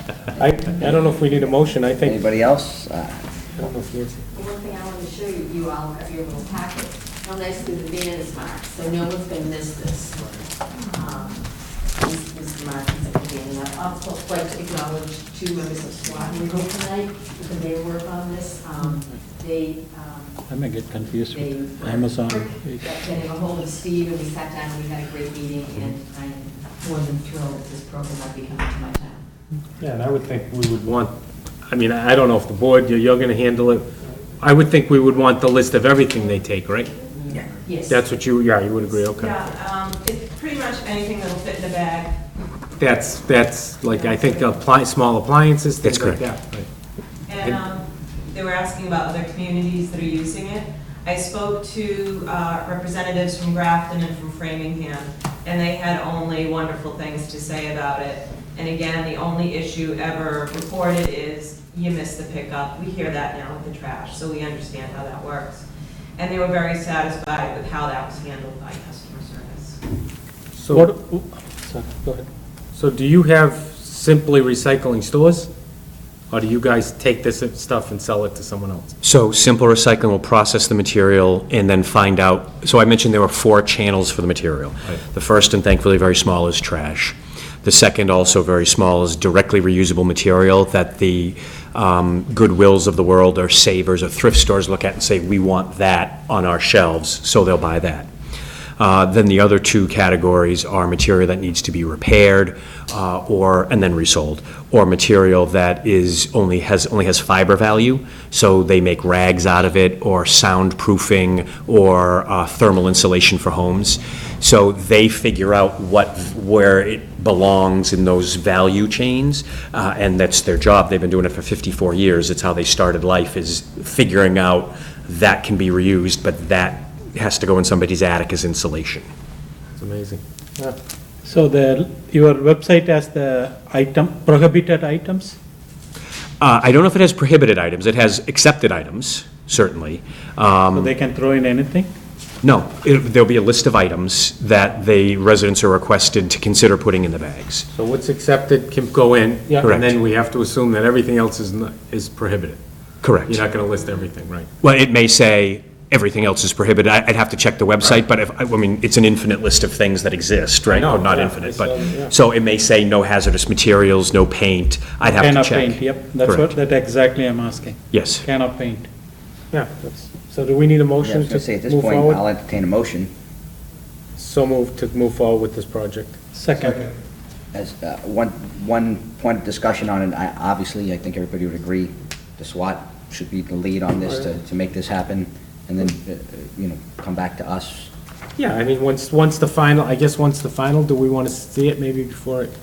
I, I don't know if we need a motion, I think. Anybody else? Uh, I don't know if Nancy- The One thing I wanted to show you, you all have your little packet, how nicely the van is marked, so no one's gonna miss this. Um, this- This mark is at the beginning. I'd also like to acknowledge two members of SWAT in the room tonight, because they work on this. Um, They, um, I may get confused they. with Amazon. Got Getting ahold of Steve, and we sat down, and we had a great meeting, and I'm more than thrilled that this program might be coming to my town. Yeah, and I would think we would want, I mean, I I don't know if the board, you're, you're gonna handle it. I would think we would want the list of everything they take, right? Yes. That's what you, yeah, you would agree, okay. Yeah, um, it's pretty much anything that'll fit in the bag. That's, that's, like, I think appli, small appliances, things like That's that. right. And um, they were asking about other communities that are using it. I spoke to uh, representatives from Grafton and from Framingham, and they had only wonderful things to say about it. And again, the only issue ever reported is you missed the pickup. We hear that now with the trash, so we understand how that works. And they were very satisfied with how that was handled by customer service. What, So, oh, sorry, go ahead. so do you have simply recycling stores? Or do you guys take this stuff and sell it to someone else? So Simple Recycling will process the material and then find out, so I mentioned there were four channels for the material. Right. The first, and thankfully very small, is trash. The second, also very small, is directly reusable material that the um, Goodwills of the world, or savers, or thrift stores look at and say, "We want that on our shelves," so they'll buy that. Uh, Then the other two categories are material that needs to be repaired uh, or, and then resold, or material that is, only has, only has fiber value, so they make rags out of it, or soundproofing, or uh, thermal insulation for homes. So they figure out what, where it belongs in those value chains, uh, and that's their job. They've been doing it for 54 years. It's how they started life, is figuring out that can be reused, but that has to go in somebody's attic as insulation. It's amazing. So the, your website has the item, prohibited items? Uh, I don't know if it has prohibited items. It has accepted items, certainly. Um, So they can throw in anything? No, it- there'll be a list of items that the residents are requested to consider putting in the bags. So what's accepted can go in. Yeah. And then we have to assume that everything else is, not- is prohibited. Correct. You're not gonna list everything, right? Well, it may say, everything else is prohibited. I- I'd have to check the website, but if, I mean, it's an infinite list of things that exist, right? know, Or Not yeah, infinite, it's, um, yeah. but, so it may say no hazardous materials, no paint. I'd have Can to of check. paint, Yep, that's what, Correct. that exactly I'm asking. Yes. Can of paint. Yeah. So do we need a Yeah, I motion was gonna say, to at this move point, I'll forward? entertain a motion So move, to move forward with this project. Second, as, uh, one, one point of discussion on it, I, obviously, I think everybody would agree, the SWAT should be the lead on this to, to make this happen, and then, uh, uh, you know, come back to us. Yeah, I mean, once, once the final, I guess once the final, do we wanna see it maybe before it?